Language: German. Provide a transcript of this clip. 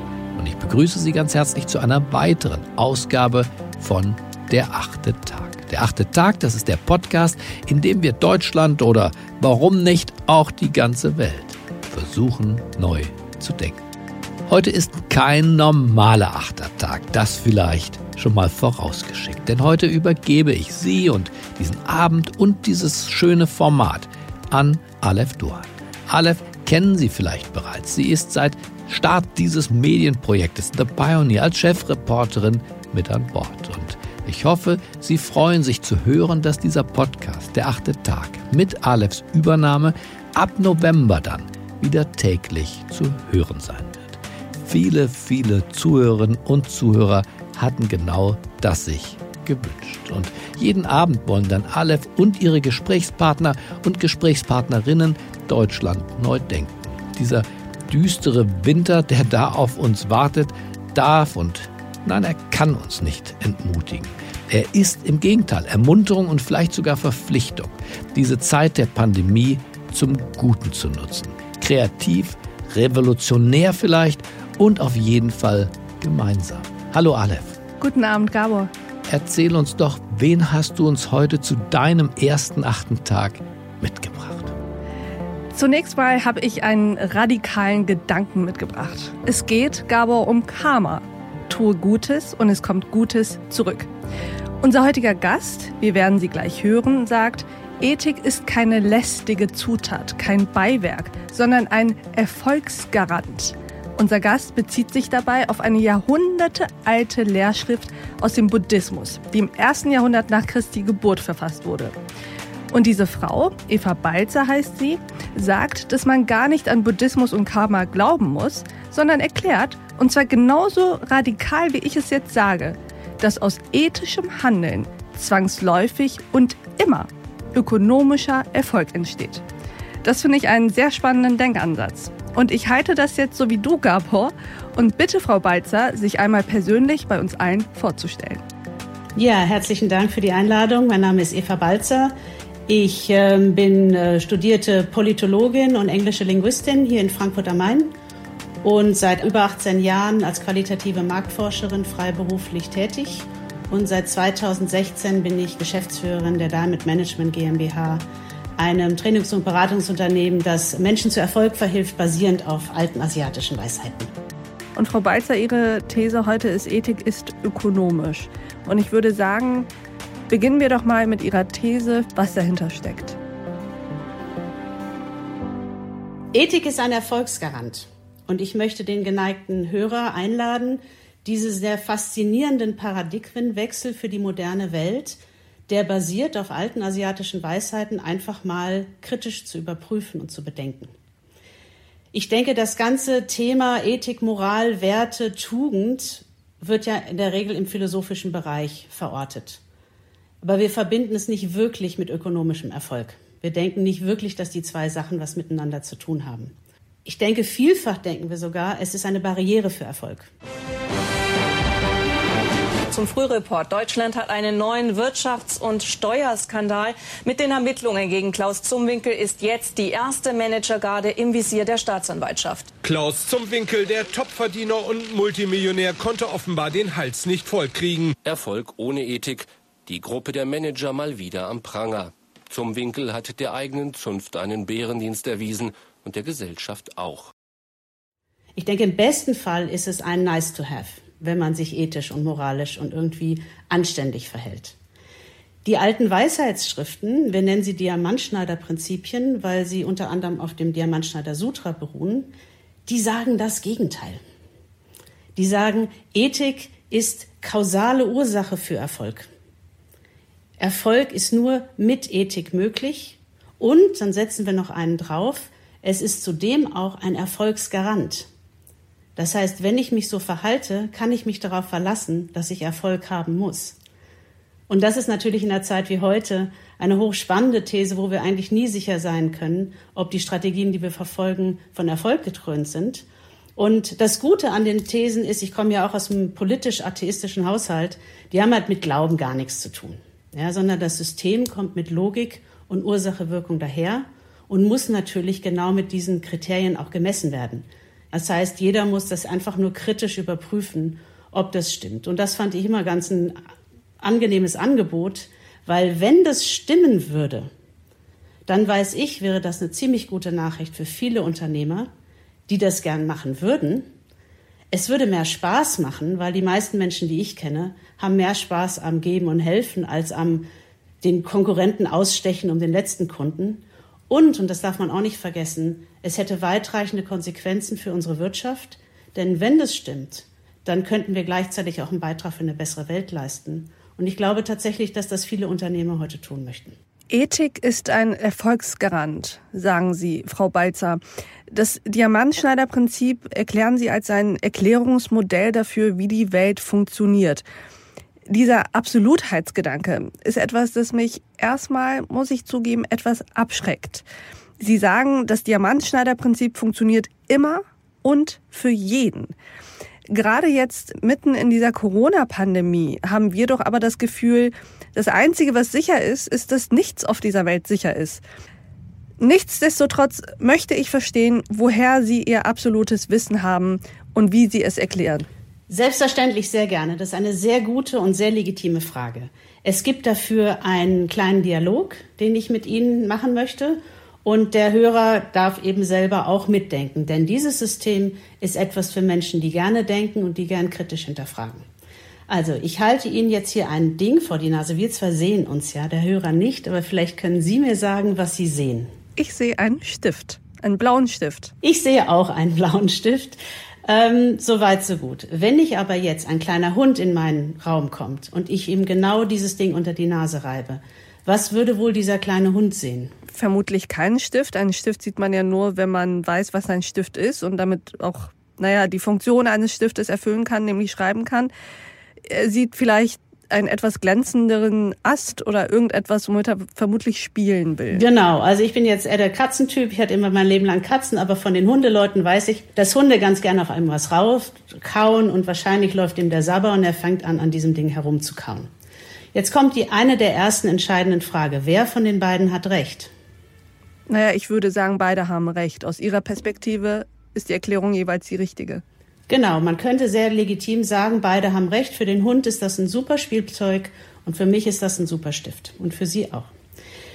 und ich begrüße Sie ganz herzlich zu einer weiteren Ausgabe von Der achte Tag. Der achte Tag, das ist der Podcast, in dem wir Deutschland oder warum nicht auch die ganze Welt versuchen neu zu denken. Heute ist kein normaler Achtertag, das vielleicht schon mal vorausgeschickt. Denn heute übergebe ich Sie und diesen Abend und dieses schöne Format an Aleph Duhan. Aleph kennen Sie vielleicht bereits. Sie ist seit Start dieses Medienprojektes The Pioneer als Chefreporterin mit an Bord. Und ich hoffe, Sie freuen sich zu hören, dass dieser Podcast, der achte Tag, mit Alephs Übernahme ab November dann wieder täglich zu hören sein. Viele, viele Zuhörerinnen und Zuhörer hatten genau das sich gewünscht. Und jeden Abend wollen dann Aleph und ihre Gesprächspartner und Gesprächspartnerinnen Deutschland neu denken. Dieser düstere Winter, der da auf uns wartet, darf und nein, er kann uns nicht entmutigen. Er ist im Gegenteil Ermunterung und vielleicht sogar Verpflichtung, diese Zeit der Pandemie zum Guten zu nutzen. Kreativ, revolutionär vielleicht und auf jeden Fall gemeinsam. Hallo Aleph. Guten Abend, Gabor. Erzähl uns doch, wen hast du uns heute zu deinem ersten achten Tag mitgebracht? Zunächst mal habe ich einen radikalen Gedanken mitgebracht. Es geht, Gabor, um Karma. Tue Gutes und es kommt Gutes zurück. Unser heutiger Gast, wir werden sie gleich hören, sagt, Ethik ist keine lästige Zutat, kein Beiwerk, sondern ein Erfolgsgarant. Unser Gast bezieht sich dabei auf eine jahrhundertealte Lehrschrift aus dem Buddhismus, die im ersten Jahrhundert nach Christi Geburt verfasst wurde. Und diese Frau, Eva Balzer heißt sie, sagt, dass man gar nicht an Buddhismus und Karma glauben muss, sondern erklärt, und zwar genauso radikal, wie ich es jetzt sage, dass aus ethischem Handeln zwangsläufig und immer ökonomischer Erfolg entsteht. Das finde ich einen sehr spannenden Denkansatz. Und ich halte das jetzt so wie du, Gabor, und bitte Frau Balzer, sich einmal persönlich bei uns allen vorzustellen. Ja, herzlichen Dank für die Einladung. Mein Name ist Eva Balzer. Ich äh, bin äh, studierte Politologin und englische Linguistin hier in Frankfurt am Main und seit über 18 Jahren als qualitative Marktforscherin freiberuflich tätig. Und seit 2016 bin ich Geschäftsführerin der Diamond Management GmbH einem Trainings- und Beratungsunternehmen, das Menschen zu Erfolg verhilft, basierend auf alten asiatischen Weisheiten. Und Frau Balzer, Ihre These heute ist, Ethik ist ökonomisch. Und ich würde sagen, beginnen wir doch mal mit Ihrer These, was dahinter steckt. Ethik ist ein Erfolgsgarant. Und ich möchte den geneigten Hörer einladen, diese sehr faszinierenden Paradigmenwechsel für die moderne Welt der basiert auf alten asiatischen Weisheiten, einfach mal kritisch zu überprüfen und zu bedenken. Ich denke, das ganze Thema Ethik, Moral, Werte, Tugend wird ja in der Regel im philosophischen Bereich verortet. Aber wir verbinden es nicht wirklich mit ökonomischem Erfolg. Wir denken nicht wirklich, dass die zwei Sachen was miteinander zu tun haben. Ich denke, vielfach denken wir sogar, es ist eine Barriere für Erfolg zum Frühreport. Deutschland hat einen neuen Wirtschafts- und Steuerskandal. Mit den Ermittlungen gegen Klaus Zumwinkel ist jetzt die erste Managergarde im Visier der Staatsanwaltschaft. Klaus Zumwinkel, der Topverdiener und Multimillionär, konnte offenbar den Hals nicht vollkriegen. Erfolg ohne Ethik. Die Gruppe der Manager mal wieder am Pranger. Zumwinkel hat der eigenen Zunft einen Bärendienst erwiesen und der Gesellschaft auch. Ich denke, im besten Fall ist es ein Nice to Have wenn man sich ethisch und moralisch und irgendwie anständig verhält. Die alten Weisheitsschriften, wir nennen sie Diamantschneider-Prinzipien, weil sie unter anderem auf dem Diamantschneider-Sutra beruhen, die sagen das Gegenteil. Die sagen, Ethik ist kausale Ursache für Erfolg. Erfolg ist nur mit Ethik möglich und, dann setzen wir noch einen drauf, es ist zudem auch ein Erfolgsgarant. Das heißt, wenn ich mich so verhalte, kann ich mich darauf verlassen, dass ich Erfolg haben muss. Und das ist natürlich in einer Zeit wie heute eine hochspannende These, wo wir eigentlich nie sicher sein können, ob die Strategien, die wir verfolgen, von Erfolg gekrönt sind. Und das Gute an den Thesen ist, ich komme ja auch aus einem politisch-atheistischen Haushalt, die haben halt mit Glauben gar nichts zu tun. Ja, sondern das System kommt mit Logik und Ursache-Wirkung daher und muss natürlich genau mit diesen Kriterien auch gemessen werden. Das heißt, jeder muss das einfach nur kritisch überprüfen, ob das stimmt. Und das fand ich immer ganz ein angenehmes Angebot, weil wenn das stimmen würde, dann weiß ich, wäre das eine ziemlich gute Nachricht für viele Unternehmer, die das gern machen würden. Es würde mehr Spaß machen, weil die meisten Menschen, die ich kenne, haben mehr Spaß am Geben und Helfen als am den Konkurrenten ausstechen um den letzten Kunden. Und, und das darf man auch nicht vergessen, es hätte weitreichende Konsequenzen für unsere Wirtschaft. Denn wenn das stimmt, dann könnten wir gleichzeitig auch einen Beitrag für eine bessere Welt leisten. Und ich glaube tatsächlich, dass das viele Unternehmer heute tun möchten. Ethik ist ein Erfolgsgarant, sagen Sie, Frau Balzer. Das Diamantschneiderprinzip erklären Sie als ein Erklärungsmodell dafür, wie die Welt funktioniert. Dieser Absolutheitsgedanke ist etwas, das mich erstmal, muss ich zugeben, etwas abschreckt. Sie sagen, das Diamantschneiderprinzip funktioniert immer und für jeden. Gerade jetzt mitten in dieser Corona-Pandemie haben wir doch aber das Gefühl, das Einzige, was sicher ist, ist, dass nichts auf dieser Welt sicher ist. Nichtsdestotrotz möchte ich verstehen, woher Sie Ihr absolutes Wissen haben und wie Sie es erklären. Selbstverständlich sehr gerne. Das ist eine sehr gute und sehr legitime Frage. Es gibt dafür einen kleinen Dialog, den ich mit Ihnen machen möchte. Und der Hörer darf eben selber auch mitdenken, denn dieses System ist etwas für Menschen, die gerne denken und die gern kritisch hinterfragen. Also, ich halte Ihnen jetzt hier ein Ding vor die Nase. Wir zwar sehen uns ja, der Hörer nicht, aber vielleicht können Sie mir sagen, was Sie sehen. Ich sehe einen Stift, einen blauen Stift. Ich sehe auch einen blauen Stift. Ähm, so weit, so gut. Wenn ich aber jetzt ein kleiner Hund in meinen Raum kommt und ich ihm genau dieses Ding unter die Nase reibe, was würde wohl dieser kleine Hund sehen? Vermutlich keinen Stift. Einen Stift sieht man ja nur, wenn man weiß, was ein Stift ist und damit auch, naja, die Funktion eines Stiftes erfüllen kann, nämlich schreiben kann. Er sieht vielleicht einen etwas glänzenderen Ast oder irgendetwas, womit er vermutlich spielen will. Genau, also ich bin jetzt eher der Katzentyp. Ich hatte immer mein Leben lang Katzen, aber von den Hundeleuten weiß ich, dass Hunde ganz gerne auf einem was raufkauen und wahrscheinlich läuft ihm der Sabber und er fängt an, an diesem Ding herumzukauen. Jetzt kommt die eine der ersten entscheidenden Frage. Wer von den beiden hat recht? Naja, ich würde sagen, beide haben recht. Aus ihrer Perspektive ist die Erklärung jeweils die richtige. Genau, man könnte sehr legitim sagen, beide haben recht. Für den Hund ist das ein super Spielzeug und für mich ist das ein super Stift und für Sie auch.